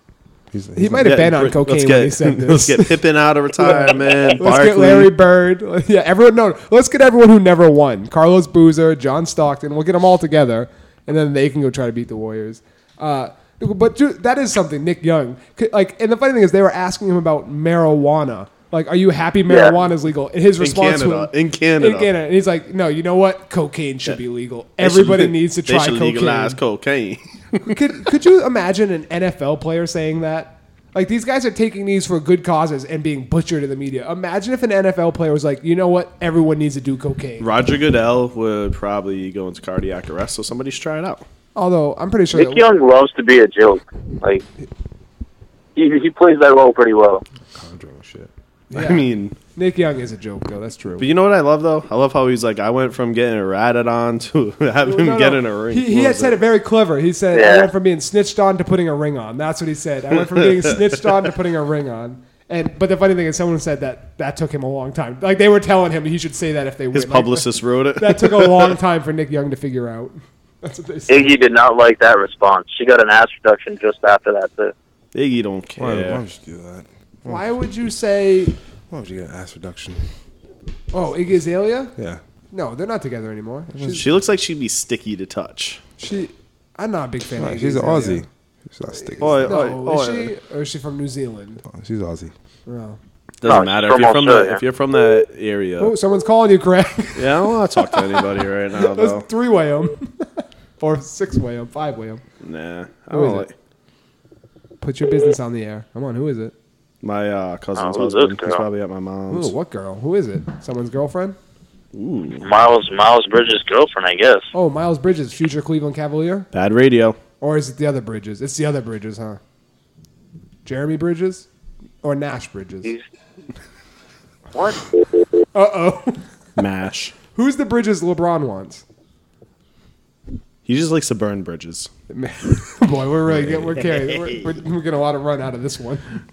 He's, he he's might a- have been on let's cocaine get, when he said Let's this. get Pippen out of retirement. Let's get Larry Bird. Yeah, everyone. No, let's get everyone who never won. Carlos Boozer, John Stockton. We'll get them all together, and then they can go try to beat the Warriors. Uh, but dude, that is something Nick Young. c- Like, and the funny thing is, they were asking him about marijuana. Like, are you happy marijuana is legal? And his response Canada. was In Canada. In Canada. And he's like, no, you know what? Cocaine should be legal. They should- Everybody needs to they try should cocaine. legalize cocaine. could could you imagine an NFL player saying that? Like these guys are taking these for good causes and being butchered in the media. Imagine if an NFL player was like, you know what, everyone needs to do cocaine. Roger Goodell would probably go into cardiac arrest, so somebody's try it out. Although I'm pretty sure Nick that, Young loves to be a joke. Like he, he plays that role pretty well. Conjuring shit. yeah. I mean, Nick Young is a joke though. That's true. but you know what I love though? I love how he's like, I went from getting ratted on to having him No, no. get in a ring. He, he What had was said it very clever. He said, "I Yeah. went from being snitched on to putting a ring on." That's what he said. I went from being snitched on to putting a ring on. And but the funny thing is, someone said that that took him a long time. Like they were telling him he should say that if they His win. Like, publicist wrote it. that took a long time for Nick Young to figure out. That's what they said. Iggy did not like that response. She got an ass reduction just after that. Too. Iggy don't Why, why care. would you do that? Why would you say, Why would you get an ass reduction? "Oh, Iggy Azalea"? Yeah. No, they're not together anymore. Mm. She's, She looks like she'd be sticky to touch. she, I'm not a big fan. of Right, Iggy she's an Azalea. Aussie. She's not sticky. Oi, No, oi, is oi. she or is she from New Zealand? Oh, She's Aussie. No. Doesn't Oh, matter she's if you're from from that Australia. if you're from that area. Oh, someone's calling you, Craig. Yeah, I don't want to talk to anybody right now though. Let's three way them. or six way them, five way them. Nah, I Who is don't it? like Put your business on the air. Come on, who is it? my uh, cousin's Oh, who's husband. this He's girl? probably at my Ooh, mom's. what girl? Who is it? Someone's girlfriend? Ooh, Miles Miles Bridges' girlfriend, I guess. Oh, Miles Bridges, future Cleveland Cavalier? bad radio. Or is it the other Bridges? It's the other Bridges, huh? Jeremy Bridges? Or Nash Bridges? He's what? Uh oh. Mash. Who's the Bridges LeBron wants? He just likes to burn bridges. Boy, we're really get, we're carrying we're, we're, we're getting a lot of run out of this one.